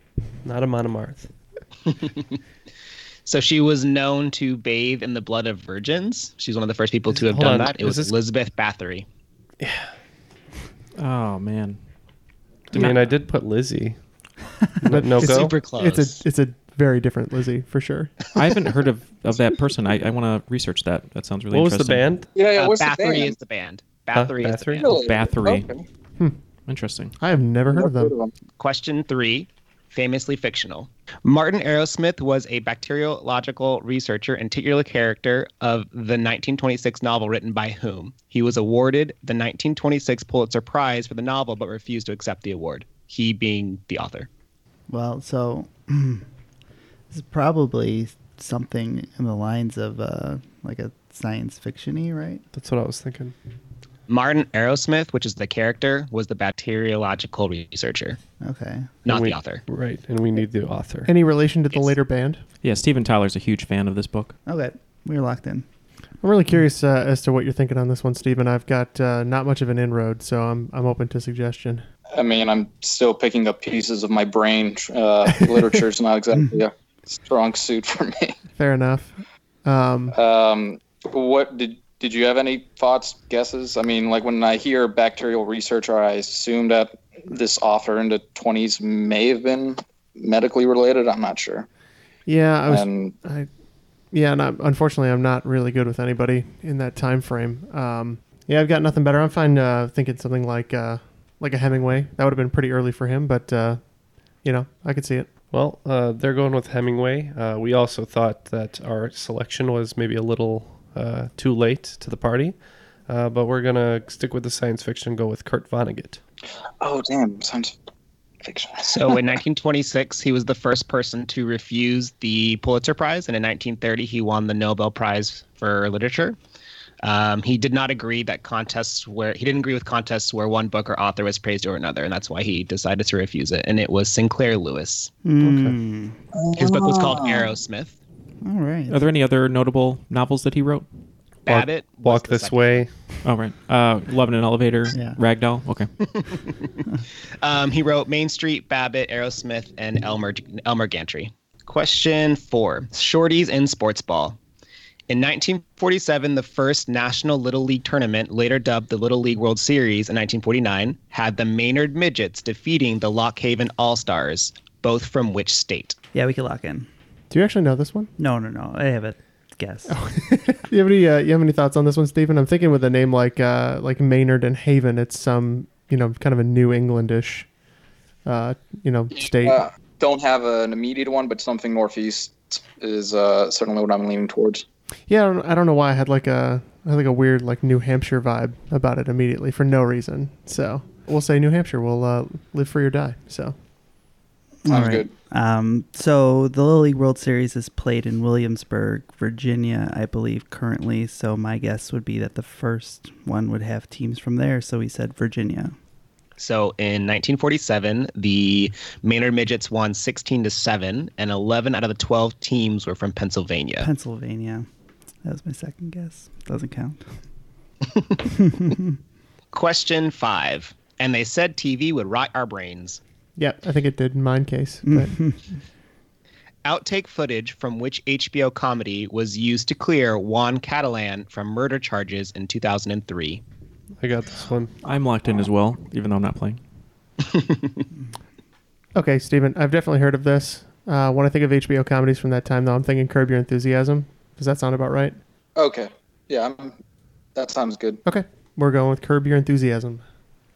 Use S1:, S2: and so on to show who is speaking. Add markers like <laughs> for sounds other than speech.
S1: Not a Monomarth.
S2: So she was known to bathe in the blood of virgins. She's one of the first people to have
S1: hold
S2: done
S1: on,
S2: that. It
S1: is
S2: was
S1: this-
S2: Elizabeth Bathory.
S3: Oh man.
S1: I mean, I did put Lizzie.
S4: <laughs>
S1: no, no
S2: It's
S1: go.
S2: super close.
S5: It's a it's a very different Lizzie for sure.
S3: I haven't heard of, of that person. I, I want to research that. That sounds really
S1: What was the
S3: interesting.
S1: band?
S6: Yeah, yeah.
S2: Uh,
S6: what's the
S2: Bathory
S6: band?
S2: is the band.
S1: Huh?
S2: Bathory is the
S1: Bathory?
S2: band.
S6: Really?
S3: Bathory.
S6: Okay.
S3: Interesting.
S5: I have never heard of
S6: Never heard
S5: them.
S6: of 'em.
S2: Question three, famously fictional. Martin Arrowsmith was a bacteriological researcher and titular character of the 1926 novel written by whom? He was awarded the 1926 Pulitzer Prize for the novel but refused to accept the award, he being the author.
S4: Well, so <clears throat> this is probably something in the lines of uh, like a science fiction-y, right?
S1: That's what I was thinking.
S2: Martin Arrowsmith, which is the character, was the bacteriological researcher,
S4: Okay.
S2: not
S1: And we-
S2: the author.
S1: Right, and we need the author.
S5: Any relation to the later band?
S3: Yeah, Steven Tyler's a huge fan of this book.
S4: Okay. We're locked in.
S5: I'm really curious uh, as to what you're thinking on this one, Stephen. I've got uh, not much of an inroad, so I'm I'm open to suggestion.
S6: I mean, I'm still picking up pieces of my brain. Uh, Literature is not exactly a strong suit for me.
S5: Fair enough. Um,
S6: Um, what did did you have any thoughts, guesses? I mean, like when I hear bacterial researcher, I assume that this author in the 20s may have been medically related. I'm not sure.
S5: yeah, I was
S6: and
S5: I, yeah, and I'm, unfortunately, I'm not really good with anybody in that time frame. Um, yeah, I've got nothing better. I'm fine uh, thinking something like uh, like a Hemingway. That would have been pretty early for him, but uh, you know, I could see it.
S1: Well, uh, they're going with Hemingway. Uh, we also thought that our selection was maybe a little uh, too late to the party, uh, but we're gonna stick with the science fiction. and Go with Kurt Vonnegut.
S6: oh damn, science fiction.
S2: So in 1926, he was the first person to refuse the Pulitzer Prize, and in 1930, he won the Nobel Prize for Literature. Um, he did not agree that contests where he didn't agree with contests where one book or author was praised over another, and that's why he decided to refuse it. And it was Sinclair Lewis.
S5: Hmm.
S4: Mm,
S2: His book was
S6: Ah.
S2: called Aerosmith.
S4: All right.
S3: Are there any other notable novels that he wrote?
S2: Babbitt. was
S1: Walk
S2: the
S1: this
S2: second.
S1: way.
S3: Oh right, uh, Love in an Elevator,
S4: Yeah.
S3: Ragdoll. Okay,
S2: Um, he wrote Main Street, Babbitt, Aerosmith, and Elmer Elmer Gantry. Question four: Shorties in sports ball. In 1947, the first National Little League tournament, later dubbed the Little League World Series in 1949, had the Maynard Midgets defeating the Lock Haven All Stars, both from which state?
S4: Yeah, we could lock in.
S5: Do you actually know this one?
S4: No, no, no. I have a guess.
S5: Do <laughs> you have any uh, you have any thoughts on this one, Stephen? I'm thinking with a name like uh, like Maynard and Haven, it's some you know kind of a New Englandish, uh, you know, state.
S6: Uh, don't have an immediate one, but something northeast is uh, certainly what I'm leaning towards.
S5: Yeah, I don't, I don't know why I had like a I had like a weird like New Hampshire vibe about it immediately for no reason. So we'll say New Hampshire will uh, live free or die. So
S4: All
S6: Sounds
S4: right.
S6: good.
S4: Um, so the Little League World Series is played in Williamsburg, Virginia, I believe, currently. So my guess would be that the first one would have teams from there. So we said Virginia.
S2: So in 1947, the Maynard Midgets won 16 to 7, and 11 out of the 12 teams were from Pennsylvania.
S4: Pennsylvania. That was my second guess. Doesn't count.
S2: Question five. And they said TV would rot our brains.
S5: Yeah, I think it did in mine case. But
S2: Outtake footage from which HBO comedy was used to clear Juan Catalan from murder charges in 2003.
S1: <laughs> I got this one.
S3: I'm locked in as well, even though I'm not playing.
S5: okay, Steven, I've definitely heard of this. Uh, when I think of HBO comedies from that time, though, I'm thinking Curb Your Enthusiasm. Does that sound about right?
S6: Okay. Yeah, I'm, that sounds good.
S5: Okay, we're going with Curb Your Enthusiasm.